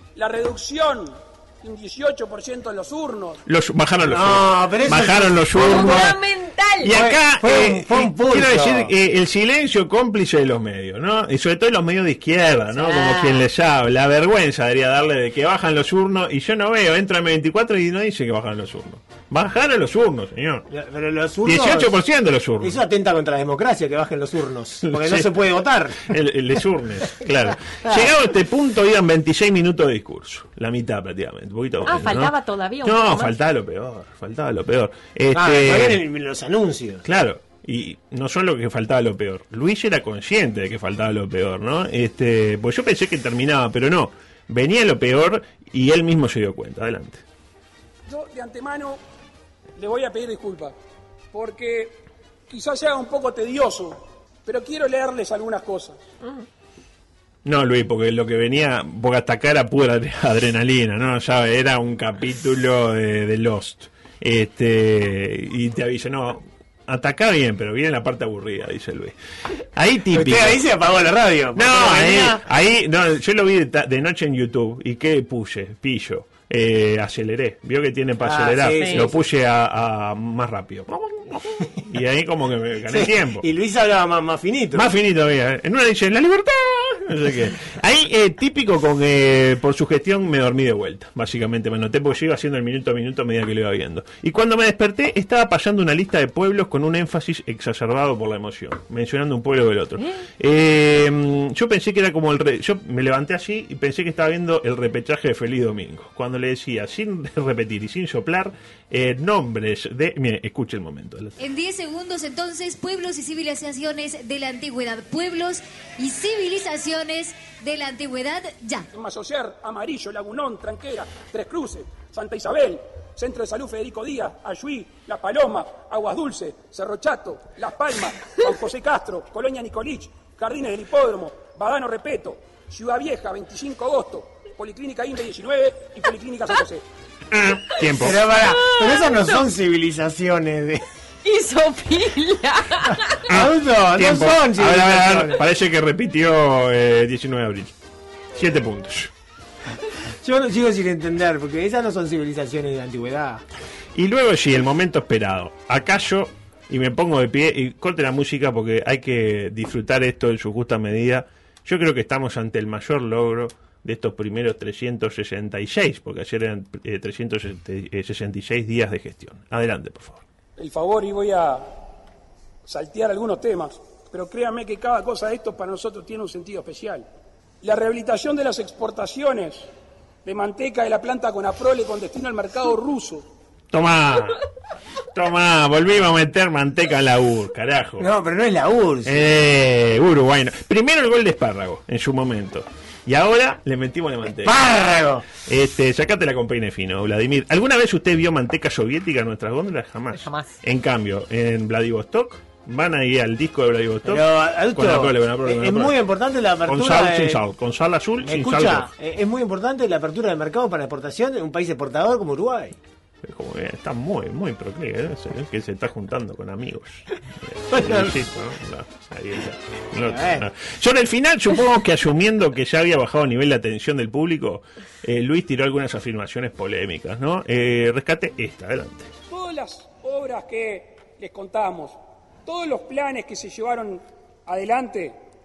La reducción, un 18% en los urnos. Los, bajaron los No, urnos. pero eso bajaron es los urnos. ¡Fundamental! Y acá Fue- fue eh, un- fue un pulso. quiero decir eh, el silencio cómplice de los medios, ¿no? Y sobre todo los medios de izquierda, ¿no? Sí. Como quien les habla. La vergüenza debería darle de que bajan los urnos y yo no veo, entra M24 y no dice que bajan los urnos. Bajaron los urnos, señor. Pero los urnos. 18% de los urnos. Eso atenta contra la democracia, que bajen los urnos. Porque no Sí. se puede votar. El, el les urnes, claro. Llegado a este punto, iban 26 minutos de discurso. La mitad prácticamente. Un poquito Ah, menos, faltaba ¿no? todavía un poco No, más. faltaba lo peor. Faltaba lo peor. Este, Ah, todavía en los anuncios. Claro, y no solo que faltaba lo peor. Luis era consciente de que faltaba lo peor, ¿no? Este, pues yo pensé que terminaba, pero no. Venía lo peor y él mismo se dio cuenta. Adelante. Yo de antemano le voy a pedir disculpas, porque quizás sea un poco tedioso, pero quiero leerles algunas cosas. No, Luis, porque lo que venía, porque hasta acá era pura adre- adrenalina, ¿no? Ya era un capítulo de, de Lost. Este, y te avisa, no, hasta acá bien, pero viene la parte aburrida, dice Luis. Ahí típico. Usted ahí se apagó la radio. No, porque ahí, venía- ahí- no, yo lo vi de, ta- de noche en YouTube y qué puse, pillo, eh, aceleré, vio que tiene para Ah, acelerar, sí, sí, lo sí. puse a, a más rápido y ahí como que me gané Sí, tiempo. Y Luis hablaba más, más finito. Más finito, mira. En una dice, la libertad. No sé qué. Ahí, eh, típico con, eh, por su gestión, me dormí de vuelta. Básicamente, me anoté porque yo iba haciendo el minuto a minuto a medida que lo iba viendo. Y cuando me desperté, estaba pasando una lista de pueblos con un énfasis exacerbado por la emoción, mencionando un pueblo del otro. Eh, mm, yo pensé que era como el. re- yo me levanté así y pensé que estaba viendo el repechaje de Feliz Domingo. Cuando le decía, sin repetir y sin soplar, eh, nombres de. Mire, escuche el momento. En 10 segundos, entonces, pueblos y civilizaciones de la antigüedad. Pueblos y civilizaciones de la antigüedad, ya. Masocer, Amarillo, Lagunón, Tranquera, Tres Cruces, Santa Isabel, Centro de Salud Federico Díaz, Ayuí, La Paloma, Aguas Dulce, Cerro Chato, Las Palmas, Juan José Castro, Colonia Nicolich, Jardines del Hipódromo, Badano Repeto, Ciudad Vieja, 25 de agosto, Policlínica Inde 19 y Policlínica San José. Tiempo. Pero, pará, pero esas no son civilizaciones. De... Hizo pila. Adulto, no Ah, Tiempo. son A ver, a ver, a ver, civilizaciones. Parece que repitió eh, 19 de abril. 7 puntos. Yo no sigo sin entender, porque esas no son civilizaciones de la antigüedad. Y luego sí, el momento esperado. Acallo y me pongo de pie y corte la música porque hay que disfrutar esto en su justa medida. Yo creo que estamos ante el mayor logro de estos primeros 366, porque ayer eran eh, 366 días de gestión. Adelante, por favor. el favor y voy a saltear algunos temas, pero créanme que cada cosa de esto para nosotros tiene un sentido especial. La rehabilitación de las exportaciones de manteca de la planta Conaprole con destino al mercado ruso. Tomá, tomá, volvimos a meter manteca en la UR, carajo. No, pero no es la URSS. Eh, Uruguay. no. Primero el gol de espárrago en su momento. Y ahora le metimos la manteca. ¡Párrago! Este, sacate la con peine fino, Vladimir. ¿Alguna vez usted vio manteca soviética en nuestras góndolas? Jamás. Jamás. En cambio, en Vladivostok, van a ir al disco de Vladivostok. Pero, adulto, con la prole, con la prole, es, con la es prole. muy importante la Con apertura. sal, de- sin sal. Con sal azul, ¿Me sin sal. escucha, roja. Eh, es muy importante la apertura de mercado para la exportación de un país exportador como Uruguay. Es como que está muy, muy proclive, ¿eh? Se ve que se está juntando con amigos. Bueno. Sí, ¿no? No, ahí está. No, Bueno. no. Yo en el final supongo que asumiendo que ya había bajado el nivel de atención del público, eh, Luis tiró algunas afirmaciones polémicas, ¿no? Eh, rescate esta, adelante. Todas las obras que les contamos, todos los planes que se llevaron adelante,